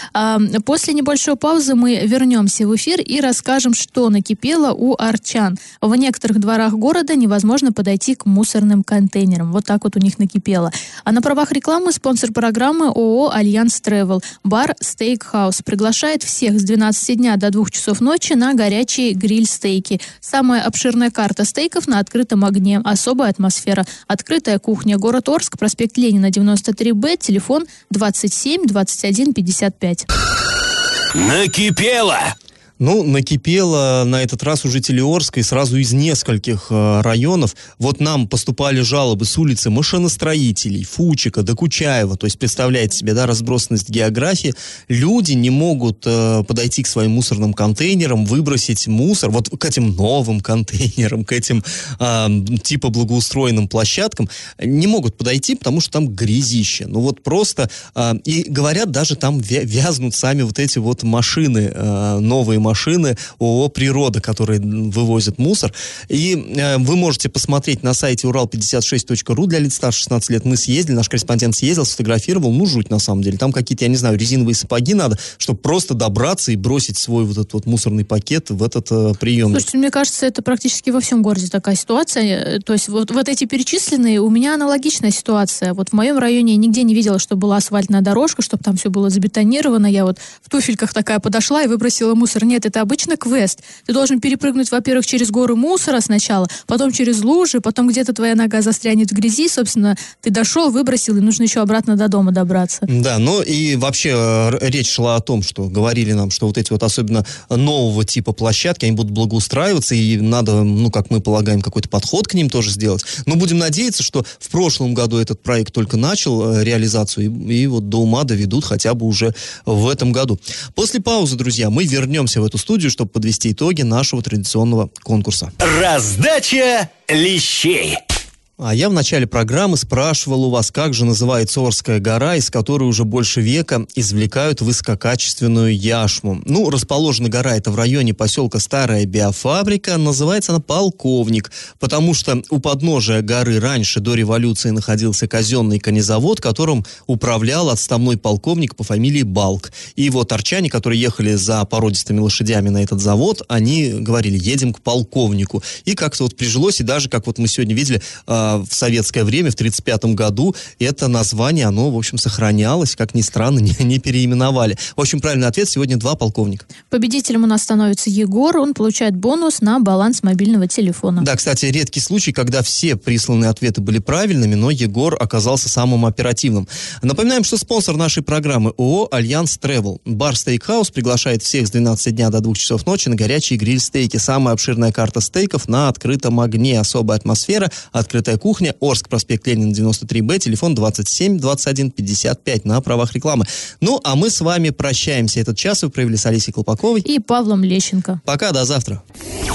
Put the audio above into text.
После небольшой паузы мы вернемся в эфир и расскажем, что накипело у арчан. В некоторых дворах города невозможно подойти к мусорным контейнерам. Вот так вот у них накипело. А на правах рекламы спонсор программы ООО «Альянс Тревел». Бар «Стейкхаус» приглашает всех с 12 дня до 2 часов ночи на горячие гриль-стейки. Самая обширная карта стейков на открытом огне. Особая атмосфера. Открытая кухня. Город Орск, проспект Ленина, 93Б, телефон 27 21 55. Накипело! Ну, накипело на этот раз у жителей и сразу из нескольких э, районов. Вот нам поступали жалобы с улицы машиностроителей, Фучика, Докучаева. То есть, представляете себе, да, разбросанность географии. Люди не могут э, подойти к своим мусорным контейнерам, выбросить мусор. Вот к этим новым контейнерам, к этим э, типа благоустроенным площадкам не могут подойти, потому что там грязище. Ну вот просто... Э, и говорят, даже там вязнут сами вот эти вот машины, э, новые машины машины ООО «Природа», которые вывозят мусор. И э, вы можете посмотреть на сайте урал56.ру для лиц старше 16 лет. Мы съездили, наш корреспондент съездил, сфотографировал. Ну, жуть на самом деле. Там какие-то, я не знаю, резиновые сапоги надо, чтобы просто добраться и бросить свой вот этот вот мусорный пакет в этот э, приемник. Слушайте, мне кажется, это практически во всем городе такая ситуация. То есть вот, вот эти перечисленные, у меня аналогичная ситуация. Вот в моем районе я нигде не видела, что была асфальтная дорожка, чтобы там все было забетонировано. Я вот в туфельках такая подошла и выбросила мусор. Нет, это обычно квест. Ты должен перепрыгнуть, во-первых, через горы мусора сначала, потом через лужи, потом где-то твоя нога застрянет в грязи, собственно, ты дошел, выбросил, и нужно еще обратно до дома добраться. Да, ну и вообще э, речь шла о том, что говорили нам, что вот эти вот особенно нового типа площадки, они будут благоустраиваться, и надо, ну, как мы полагаем, какой-то подход к ним тоже сделать. Но будем надеяться, что в прошлом году этот проект только начал э, реализацию, и, и вот до ума доведут хотя бы уже в этом году. После паузы, друзья, мы вернемся в эту студию, чтобы подвести итоги нашего традиционного конкурса. Раздача лещей. А я в начале программы спрашивал у вас, как же называется Орская гора, из которой уже больше века извлекают высококачественную яшму. Ну, расположена гора это в районе поселка Старая Биофабрика, называется она Полковник, потому что у подножия горы раньше, до революции, находился казенный конезавод, которым управлял отставной полковник по фамилии Балк. И вот арчане, которые ехали за породистыми лошадями на этот завод, они говорили, едем к полковнику. И как-то вот прижилось, и даже, как вот мы сегодня видели, а, в советское время, в 1935 году, это название, оно, в общем, сохранялось, как ни странно, не, не переименовали. В общем, правильный ответ сегодня два полковника. Победителем у нас становится Егор, он получает бонус на баланс мобильного телефона. Да, кстати, редкий случай, когда все присланные ответы были правильными, но Егор оказался самым оперативным. Напоминаем, что спонсор нашей программы ООО «Альянс Travel. Бар Стейкхаус приглашает всех с 12 дня до 2 часов ночи на горячие гриль-стейки. Самая обширная карта стейков на открытом огне. Особая атмосфера, открытая кухня, Орск, проспект Ленина, 93Б, телефон 27 21 55 на правах рекламы. Ну, а мы с вами прощаемся. Этот час вы провели с Алисой Колпаковой. И Павлом Лещенко. Пока, до завтра.